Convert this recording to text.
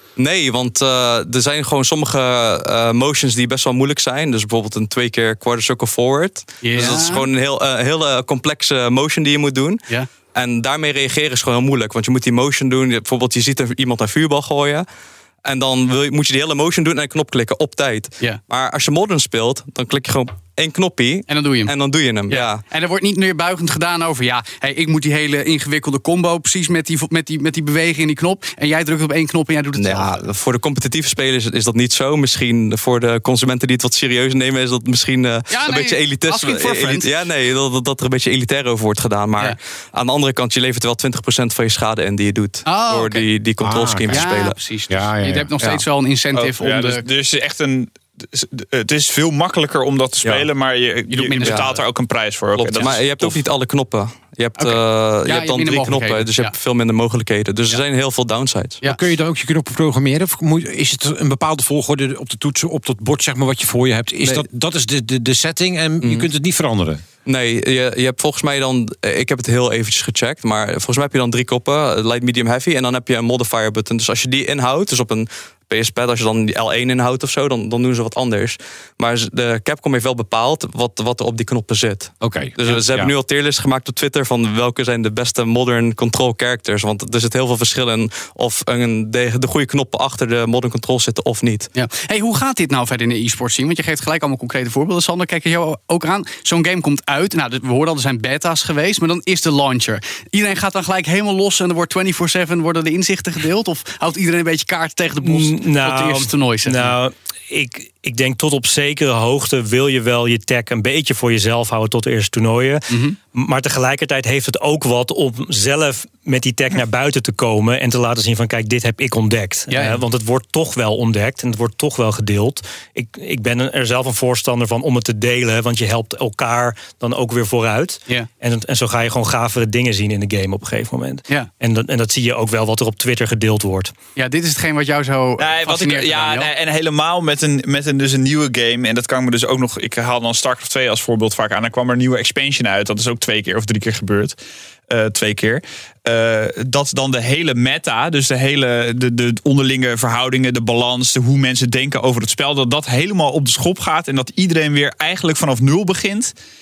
Nee, want eh, er zijn gewoon sommige eh, motions die best wel moeilijk zijn. Dus bijvoorbeeld een twee keer quarter circle forward. Dus dat is gewoon een heel, eh, hele complexe motion die je moet doen. Ja. En daarmee reageren is gewoon heel moeilijk. Want je moet die motion doen. Je- Bijvoorbeeld je ziet een- iemand een vuurbal gooien. En dan wil je- moet je die hele motion doen en een knop klikken op tijd. Ja. Maar als je modern speelt, dan klik je gewoon één knoppie. En dan doe je hem. En dan doe je hem, ja. En er wordt niet meer buigend gedaan over, ja, hey, ik moet die hele ingewikkelde combo precies met die, met, die, met die beweging in die knop. En jij drukt op één knop en jij doet het zelf. Ja, voor de competitieve spelers is dat niet zo. Misschien voor de consumenten die het wat serieus nemen, is dat misschien eh, Ja, een nee, beetje asking elitisme. for a friend. ja, nee, dat, dat- dat er een beetje elitair over wordt gedaan. Maar aan de andere kant, je levert wel 20% van je schade in die je doet. Oh, door oké. die, die control Ah, scheme te ja, spelen. precies. Dus Je hebt nog steeds wel een incentive Oh, ja, om de... dus, dus echt een, dus- het is veel makkelijker om dat te spelen, maar je, je, minder. betaalt daar ook een prijs voor. Oké, dat maar is je hebt tof. ook niet alle knoppen. Je hebt, eh, je hebt hebt dan minder drie knoppen, mogelijkheden, dus je hebt veel minder mogelijkheden. Dus er zijn heel veel downsides. Maar kun je dan ook je knoppen programmeren? Of moet- is het een bepaalde volgorde op de toetsen, op dat bord zeg maar, wat je voor je hebt? Is Nee. dat, dat is de, de, de setting en je kunt het niet veranderen? Nee, je, je hebt volgens mij dan. eh, Ik heb het heel eventjes gecheckt. Maar volgens mij heb je dan drie koppen: eh, light, medium, heavy. En dan heb je een modifier button. Dus als je die inhoudt, dus op een PS-pad, als je dan die L1 inhoudt of zo, dan, dan doen ze wat anders. Maar ze- de Capcom heeft wel bepaald wat, wat er op die knoppen zit. Oké. Dus Ja, ze hebben ja. nu al teerlist gemaakt op Twitter van welke zijn de beste modern control characters. Want er zit heel veel verschil in of een, de, de goede knoppen achter de modern control zitten of niet. Ja. Hey, hoe gaat dit nou verder in de e-sport zien? Want je geeft gelijk allemaal concrete voorbeelden. Sander, kijk je jou ook aan. Zo'n game komt uit. Nou, we hoorden al, er zijn beta's geweest. Maar dan is de launcher. Iedereen gaat dan gelijk helemaal los. En er wordt 24-7 worden de inzichten gedeeld. Of houdt iedereen een beetje kaart tegen de bos Mm, op het eerste toernooi? Zeg. maar? Nou, ik, ik denk tot op zekere hoogte wil je wel je tech een beetje voor jezelf houden tot de eerste toernooien. Mhm. Maar tegelijkertijd heeft het ook wat om zelf met die tech naar buiten te komen en te laten zien van kijk, dit heb ik ontdekt. Ja, ja. Eh, want het wordt toch wel ontdekt en het wordt toch wel gedeeld. Ik, ik ben een- er zelf een voorstander van om het te delen, want je helpt elkaar dan ook weer vooruit. Ja. En, en zo ga je gewoon gavere dingen zien in de game op een gegeven moment. Ja. En, dat, en dat zie je ook wel wat er op Twitter gedeeld wordt. ja, dit is hetgeen wat jou zo eh, Nee, wat ik, fascineert. ja, Daniel. nee, en helemaal met een, met een, dus een nieuwe game. En dat kan ik me dus ook nog. Ik haal dan StarCraft 2 als voorbeeld vaak aan. Dan kwam er een nieuwe expansion uit. Dat is ook twee keer of drie keer gebeurd. Eh, twee keer. Eh, dat dan de hele meta, dus de hele de, de onderlinge verhoudingen, de balans, de hoe mensen denken over het spel, dat dat helemaal op de schop gaat. En dat iedereen weer eigenlijk vanaf nul begint.